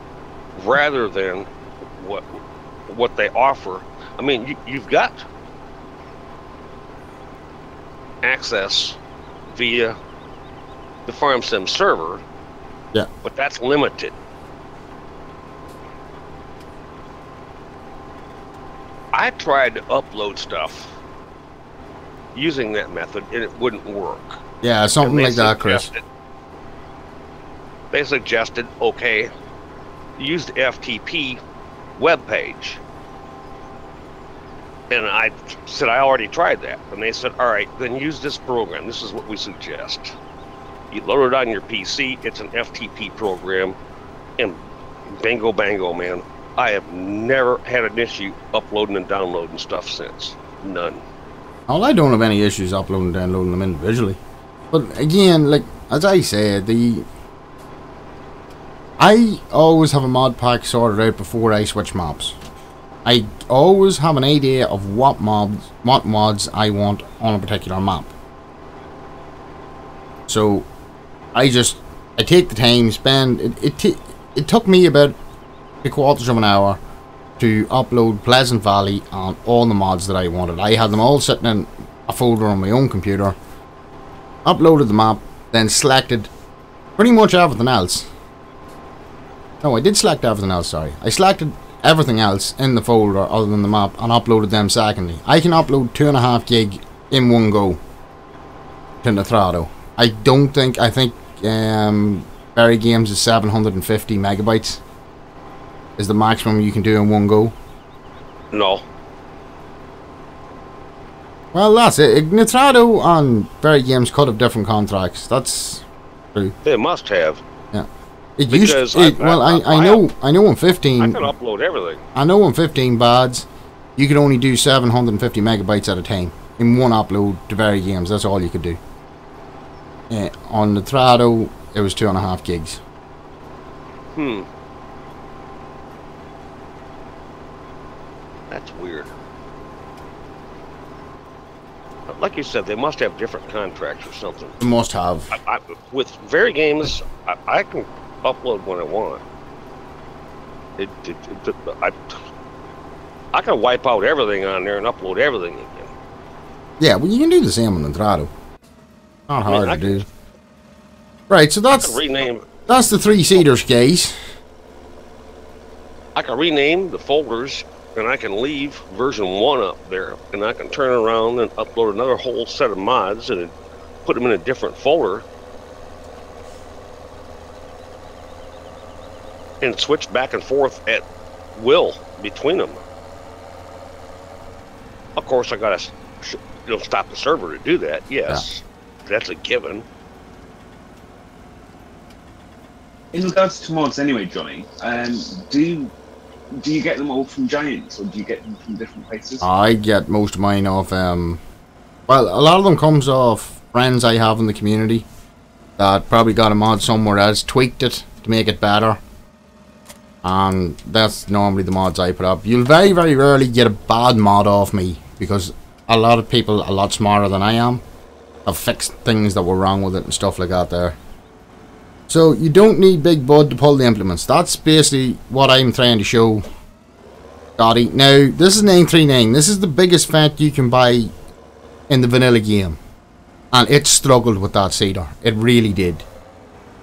rather than what what they offer. I mean, you, you've got access via the FarmSim server, Yeah. but that's limited. I tried to upload stuff using that method and it wouldn't work. Yeah, something like that, Chris. They suggested, okay, use the FTP web page. And I said, I already tried that. And they said, all right, then use this program. This is what we suggest. You load it on your PC, it's an FTP program, and bingo bango, man. I have never had an issue uploading and downloading stuff since. None. Well, I don't have any issues uploading and downloading them individually. But again, like, as I said, the... I always have a mod pack sorted out before I switch mobs. I always have an idea of what mobs, what mods I want on a particular map. So, I just, I take the time, spend, it, it, it took me about a quarters of an hour to upload Pleasant Valley and all the mods that I wanted. I had them all sitting in a folder on my own computer, uploaded the map, then selected pretty much everything else. No, I did select everything else, sorry. I selected everything else in the folder other than the map and uploaded them secondly. I can upload 2.5 gig in one go to Nitrado. I don't think, I think um, Very Games is 750 megabytes is the maximum you can do in one go. No. Well, that's it. Nitrado and Very Games could have different contracts. That's true. They must have. Yeah. It used Because it, I- well, I, I- I I know I know in I 15 can upload everything. I know in 15 bads you could only do 750 megabytes at a time in one upload to Very Games. That's all you could do. Yeah. on Nitrado, it was two and a half gigs. Hmm. That's weird. But Like you said, they must have different contracts or something. Must have. I, I, with Very Games, I, I can upload when I want. it, it, it, I, I can wipe out everything on there and upload everything again. Yeah, well, you can do the same on the Nitrado. Not mean, hard I to do. Right, so that's rename. that's the three seaters, guys. I can rename the folders, and I can leave version one up there, and I can turn around and upload another whole set of mods and put them in a different folder, and switch back and forth at will between them. Of course, I gotta you know stop the server to do that. Yes, that's a given. In regards to mods, anyway, Johnny, um, do you, do you get them all from Giants or do you get them from different places? I get most of mine off. Um, well, a lot of them comes off friends I have in the community that probably got a mod somewhere else, tweaked it to make it better, and that's normally the mods I put up. You'll very, very rarely get a bad mod off me because a lot of people, a lot smarter than I am, have fixed things that were wrong with it and stuff like that. There. So you don't need Big Bud to pull the implements. That's basically what I'm trying to show Scotty. Now, this is 939. This is the biggest fat you can buy in the vanilla game. And it struggled with that seeder. It really did.